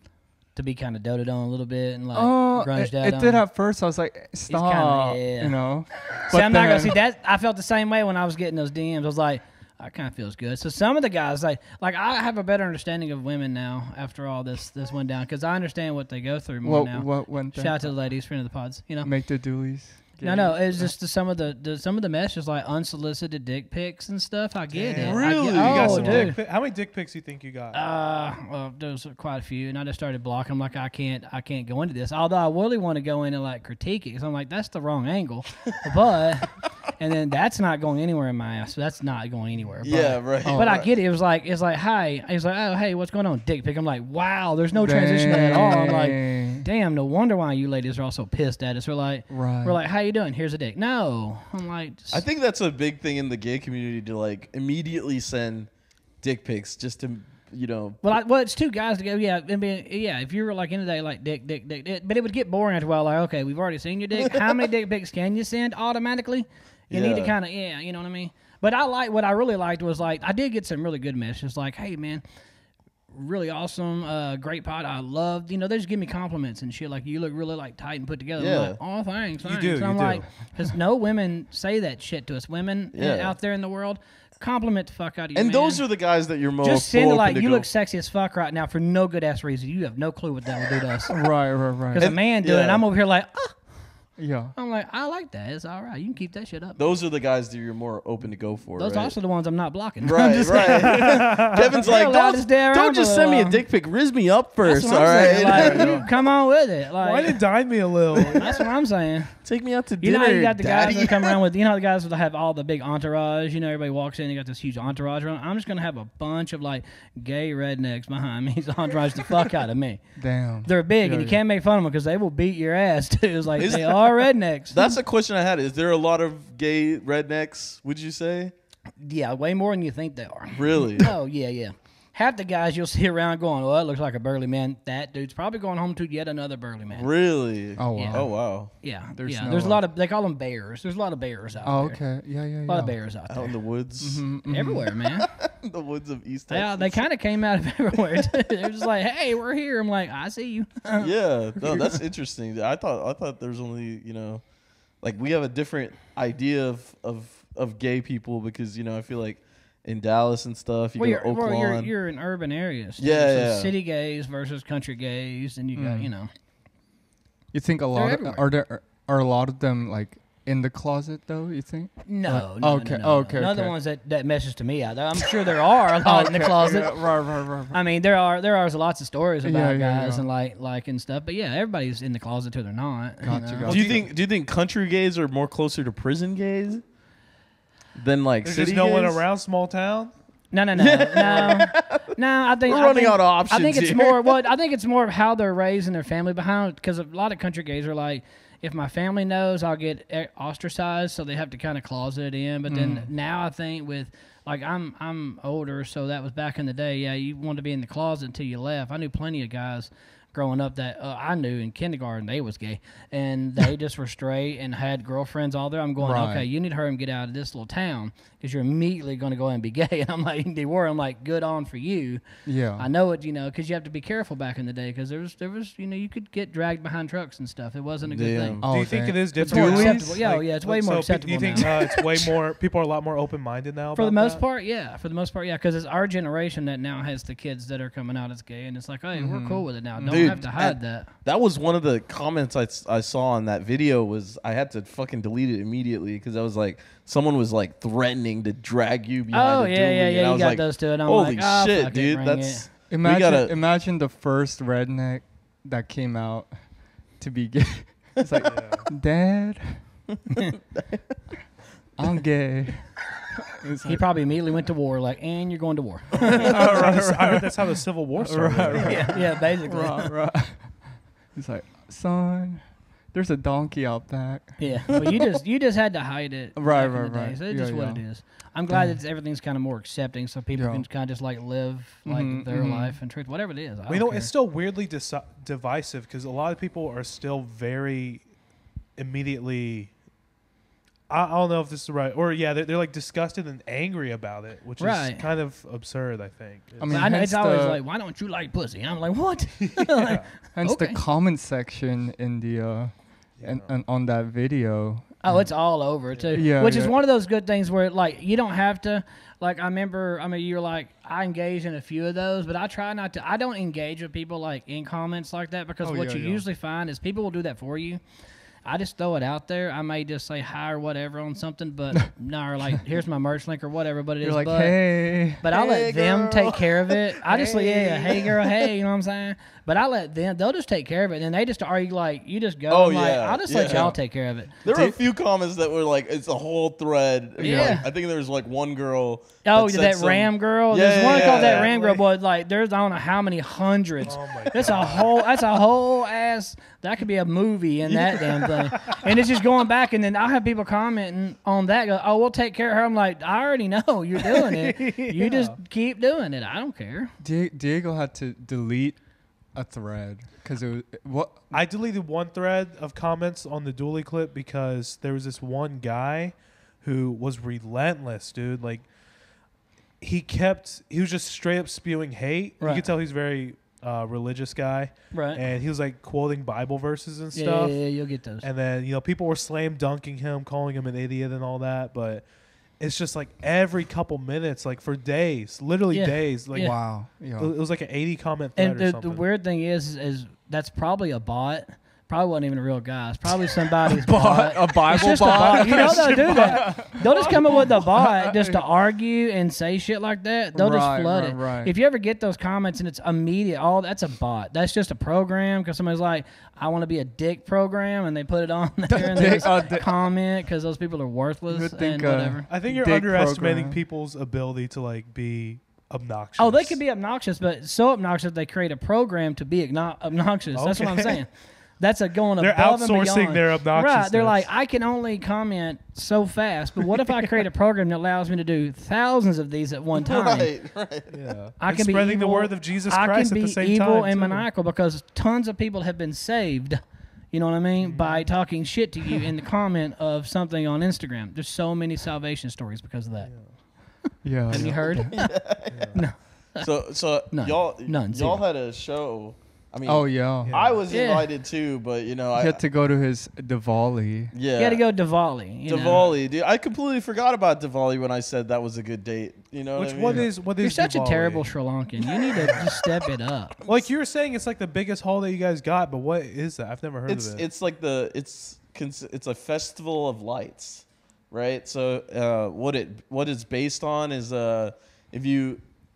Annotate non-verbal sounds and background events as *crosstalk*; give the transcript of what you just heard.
to be kind of doted on a little bit and like oh, grunged it, out it on. did at first. I was like, stop, yeah. you know. See, I'm not gonna see that. I felt the same way when I was getting those DMs. I was like, I kind of feels good. So some of the guys, like, like I have a better understanding of women now after all this this went down because I understand what they go through more What now. what went Shout down? out to the ladies, friend of the pods. You know, Make the duallies. No, no, it's just the, some of the, the some of the messages like unsolicited dick pics and stuff. I get it. I Really? get, You You got oh, some dude. dick pic- How many dick pics do you think you got? Uh, well, there's quite a few, and I just started blocking. I'm like, I can't, I can't go into this. Although I really want to go in and like critique it, because I'm like, that's the wrong angle. *laughs* but, and then that's not going anywhere in my ass. So that's not going anywhere. But, yeah, right. But I get it. It was like, it's like, hi. He's like, oh, hey, what's going on, dick pic? I'm like, wow, there's no transition at all. I'm like, Dang. Damn, no wonder why you ladies are all so pissed at us. We're like, Right. we're like, how you doing? Here's a dick. No, I'm like, just- I think that's a big thing in the gay community to like immediately send dick pics just to you know. Well, I, well, it's two guys to go. Yeah, I mean, yeah. If you were like in the day, like dick, dick, dick, dick, but it would get boring after a while. Like, okay, we've already seen your dick. How many dick pics can you send automatically? You need to kind of, yeah, you know what I mean. But I like what I really liked was like I did get some really good messages. Like, hey, man, really awesome, uh, great pod. I loved. You know, they just give me compliments and shit. Like, you look really like tight and put together. I'm Yeah. like, oh, thanks, thanks. do, And I'm you do. like, because no women say that shit to us. Women uh, Yeah. out there in the world compliment the fuck out of you. And man. those are the guys that you're most Just send like you go- look sexy as fuck right now for no good ass reason. You have no clue what that would do to us. *laughs* Right, right, right. Because a man doing it. I'm over here like, ah. Yeah. I'm like, I like that. It's all right. You can keep that shit up. Those are the guys that you're more open to go for. Those right? are also the ones I'm not blocking. *laughs* Right, right. *laughs* Kevin's like, allowed to don't, don't just send me a dick pic. Riz me up first, what all I'm saying. right? Like, *laughs* come on with it. Why didn't dine me a little? that's what I'm saying. Take me out to You dinner, know, how you got the daddy. guys that come around with, you know, how the guys that have all the big entourage. You know, everybody walks in, you got this huge entourage around. I'm just gonna have a bunch of like gay rednecks behind me. to entourage the fuck out of me. Damn. They're big, Yeah, and you yeah. can't make fun of them because they will beat your ass too. It's like Is- they are rednecks. That's a question I had. Is there a lot of gay rednecks? Would you say? yeah, way more than you think they are. Really? *laughs* Oh yeah, yeah. Half the guys you'll see around going, "Well, it looks like a burly man." That dude's probably going home to yet another burly man. Really? Oh wow. Yeah. Oh wow. Yeah, There's yeah. no, There's a uh, lot of they call them bears. There's a lot of bears out Oh there. okay. Yeah yeah yeah. A lot of bears out Out there. in the woods, Mhm, mhm. Everywhere, man. *laughs* *laughs* the woods of East Texas. yeah, they kind of came out of *laughs* everywhere. Too. They're just like, "Hey, we're here." I'm like, "I see you." yeah, no, that's interesting. I thought I thought there's only you know, like we have a different idea of of of gay people because you know I feel like in Dallas and stuff you well, go you're, to Oak well you're, you're in urban areas. too. Yeah, So yeah. City gays versus country gays, and you got Mm. you know. You think a lot of, are there are a lot of them like in the closet though? You think? No, Like- no, okay, no, no, okay, None of the ones that that message to me out there. I'm sure there are a lot in the closet. yeah, right, right, right, right. I mean, there are there are lots of stories about Yeah, yeah, guys yeah. and like like and stuff. But yeah, everybody's in the closet till they're not. you Gotcha, know? gotcha. do you think do you think country gays are more closer to prison gays than like There's city just no one gays? around small town. No, no, no, *laughs* no, no. I think We're I running think- out of options I think it's here. more. *laughs* Well, I think it's more of how they're raised and their family behind. Because a lot of country gays are like, if my family knows, I'll get e- ostracized, so they have to kind of closet it in. But then mm. now I think with like I'm I'm older, so that was back in the day. Yeah, you wanted to be in the closet until you left. I knew plenty of guys growing up that uh, I knew in kindergarten they was gay and they just were straight and had girlfriends all there. I'm going, Right. okay, you need to hurry and get out of this little town because you're immediately going to go and be gay. *laughs* And I'm like, they were. I'm like, good on for you. Yeah. I know it, you know, because you have to be careful back in the day because there was there was you know you could get dragged behind trucks and stuff. It wasn't a good Damn. thing. Oh, Do you think dang. it is It's different? more now? acceptable. Yeah, oh, yeah, it's way so more pe- acceptable Do you think now. uh, it's way *laughs* more? People are a lot more open minded now. For the most that? part, yeah. For the most part, yeah, because it's our generation that now has the kids that are coming out as gay, and it's like, hey, we're cool with it now. Don't Dude, have to hide that. That was one of the comments I, s- I saw on that video was I had to fucking delete it immediately because I was like someone was like threatening to drag you behind Oh a yeah, dually, yeah, and yeah. I You was got like, those two, and I'm holy like, oh, shit, fuck it, dude, bring that's it. Imagine, gotta- imagine the first redneck that came out to be gay. *laughs* It's like, Dad, *laughs* I'm gay. It's He probably immediately went to war, like, and you're going to war. *laughs* *laughs* I heard that's how the Civil War started. yeah, yeah, basically. right, right. *laughs* It's like, son, there's a donkey out back. Yeah, but you just you just had to hide it. Right, right, right. So it's Yeah, just what it yeah. is. I'm glad that everything's kind of more accepting, so people Yeah. can kind of just like live like Mhm, their mhm. life and truth, whatever it is. I Well, you know, don't it's still weirdly dis- divisive because a lot of people are still very immediately. I, I don't know if this is right, or yeah, they're, they're like disgusted and angry about it, which Right. is kind of absurd. I think. I mean, I know hence it's always the- like, why don't you like pussy? And I'm like, what? *laughs* *laughs* Like, Hence Okay. the comment section in the uh, and, and on that video. Oh, it's all over too. Yeah, Which is yeah. one of those good things where like you don't have to like I remember I mean you're like I engage in a few of those, but I try not to I don't engage with people like in comments like that because Oh, what yeah, you yeah. usually find is people will do that for you. I just throw it out there. I may just say hi or whatever on something, but *laughs* no, or like here's my merch link or whatever. But it is. You're like, but, hey. but I'll Hey, let them take care of it. I just like, yeah, yeah, Hey. hey girl, hey, you know what I'm saying? *laughs* But I let them, they'll just take care of it. And then they just argue like, you just go. Oh, I'm like, yeah, I'll just let y'all take care of it. There were a few comments that were like, it's a whole thread. Yeah. like, I think there was like one girl. Oh, that, that some- Ram girl. Yeah, There's one yeah, called that yeah. Ram girl, but like, there's I don't know how many hundreds. Oh my That's a whole. That's a whole ass. That could be a movie in *laughs* that damn thing. And it's just going back, and then I'll have people commenting on that. Go, oh, we'll take care of her. I'm like, I already know *laughs* you're doing it. You just keep doing it. I don't care. Die- Diego had to delete a thread because it was what I deleted one thread of comments on the dually clip because there was this one guy who was relentless, dude. Like he kept he was just straight up spewing hate. You Right. could tell he's very uh, religious guy, Right. and he was like quoting Bible verses and yeah, stuff. yeah, yeah, you'll get those. And then you know people were slam dunking him, calling him an idiot and all that, but. It's just like every couple minutes, like for days, literally Yeah. days. Like Yeah. wow. Yeah. it was like an eighty comment thread And or the, the something. weird thing is, is that's probably a bot. Probably wasn't even a real guy. It's probably somebody's *laughs* bot. a Bible It's just bot? a bot. You know they'll do that. *laughs* They'll just come up with a bot just to argue and say shit like that. They'll Right, just flood right, it. right. If you ever get those comments and it's immediate, all that's a bot. That's just a program because somebody's like, "I want to be a dick program," and they put it on *laughs* there and they Dick- just uh, comment because those people are worthless think, and uh. I think you're dick underestimating program. people's ability to like be obnoxious. Oh, they could be obnoxious, but so obnoxious they create a program to be igno- obnoxious. That's what I'm saying. That's a going They're above and outsourcing beyond. their Right. They're like, I can only comment so fast, but what if I create a program that allows me to do thousands of these at one *laughs* time? Right, right. yeah. I And can be spreading the evil- word of Jesus I Christ can at be the same evil time. and too. maniacal because tons of people have been saved. You know what I mean? By mm-hmm. talking shit to you in the *laughs* comment of something on Instagram. There's so many salvation stories because of that. Yeah. Have you heard? *laughs* No. So so None. y'all None, y'all had a show. I mean, Oh yeah. Yeah. I was Yeah. invited too, but you know, I I had to go to his Diwali. yeah. You got to go Diwali. You know? Diwali, dude. I completely forgot about Diwali when I said that was a good date. You know Which what I mean? what is what is You're such Diwali? a terrible Sri Lankan. You need to *laughs* just step it up. Like you were saying, it's like the biggest holiday you guys got, but what is that? I've never heard it's of it. it's like the it's cons- it's a festival of lights, right? So uh, what it what it's based on is uh if you